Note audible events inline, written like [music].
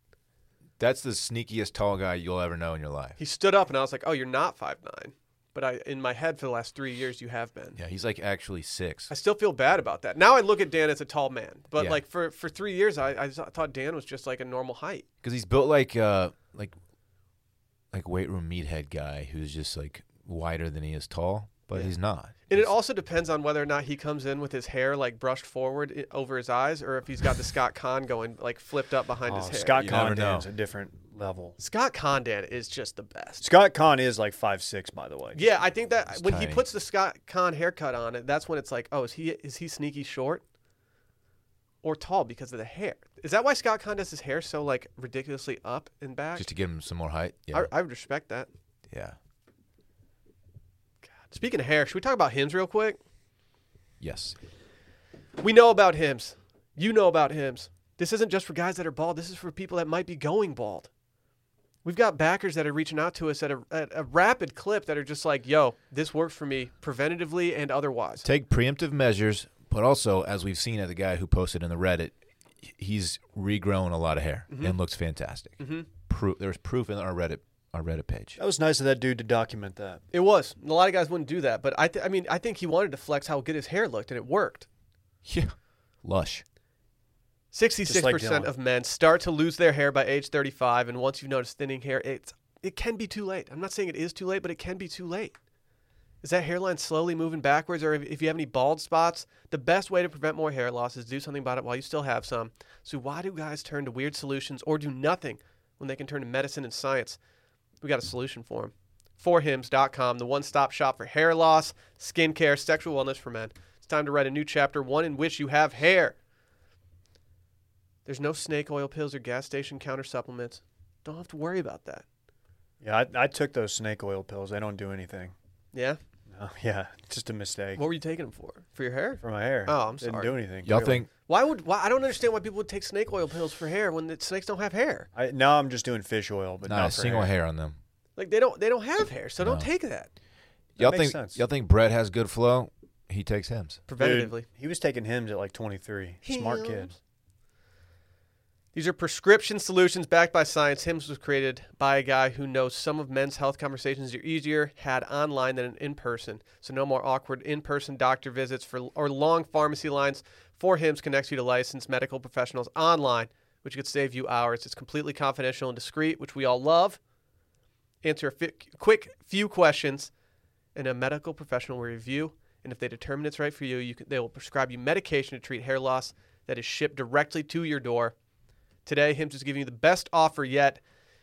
That's the sneakiest tall guy you'll ever know in your life. He stood up and I was like, "Oh, you're not five nine. But I in my head for the last 3 years you have been. Yeah, he's like actually six. I still feel bad about that. Now I look at Dan as a tall man, but Yeah. like for, for three years, I, I thought Dan was just like a normal height. Because he's built like uh like like weight room meathead guy who's just like wider than he is tall, but he's not. And it also depends on whether or not he comes in with his hair like brushed forward i- over his eyes, or if he's got the Scott Kahn going like flipped up behind Oh, his hair. Scott You never Condan's know. a different level. Scott Condan is just the best. Scott Con is like five six, by the way. Yeah, I think that He's when he tiny. puts the Scott Kahn haircut on it, that's when it's like, oh, is he is he sneaky short or tall because of the hair? Is that why Scott Kahn does his hair so like ridiculously up and back? Just to give him some more height. Yeah, I, I would respect that. yeah, Speaking of hair, should we talk about hymns real quick? yes. We know about hymns. You know about hymns. This isn't just for guys that are bald. This is for people that might be going bald. We've got backers that are reaching out to us at a, at a rapid clip that are just like, yo, this works for me preventatively and otherwise. Take preemptive measures, but also, as we've seen at the guy who posted in the Reddit, he's regrown a lot of hair Mm-hmm. and looks fantastic. Proof there's proof in our Reddit our Reddit page. That was nice of that dude to document that. It was. A lot of guys wouldn't do that, but I, th- I mean, I think he wanted to flex how good his hair looked, and it worked. [laughs] Yeah, lush. Sixty-six percent Dylan. of men start to lose their hair by age thirty-five, and once you've noticed thinning hair, it's it can be too late. I'm not saying it is too late, but it can be too late. Is that hairline slowly moving backwards, or if, if you have any bald spots, the best way to prevent more hair loss is do something about it while you still have some. So why do guys turn to weird solutions or do nothing when they can turn to medicine and science? We got a solution for him. Forhims.com, the one stop shop for hair loss, skincare, sexual wellness for men. It's time to write a new chapter, one in which you have hair. There's no snake oil pills or gas station counter supplements. Don't have to worry about that. Yeah, I, I took those snake oil pills. They don't do anything. [laughs] Yeah? No, yeah, just a mistake What were you taking them for? For your hair? for my hair. Oh, I'm Didn't sorry. do anything. Y'all really. think Why would why I don't understand why people would take snake oil pills for hair when the snakes don't have hair. I, now I'm just doing fish oil, but not, not a for single hair. hair. on them? Like they don't they don't have hair, so don't No. take that. That y'all makes think sense. y'all think Brett has good flow? He takes hims. Dude, Preventatively. he was taking hymns at like 23. Smart kid. These are prescription solutions backed by science. Hims was created by a guy who knows some of men's health conversations are easier had online than in person. So no more awkward in-person doctor visits for or long pharmacy lines. For Hims connects you to licensed medical professionals online, which could save you hours. It's completely confidential and discreet, which we all love. Answer a fi- quick few questions, and a medical professional will review. And if they determine it's right for you, you can, they will prescribe you medication to treat hair loss that is shipped directly to your door. Today, Hims is giving you the best offer yet.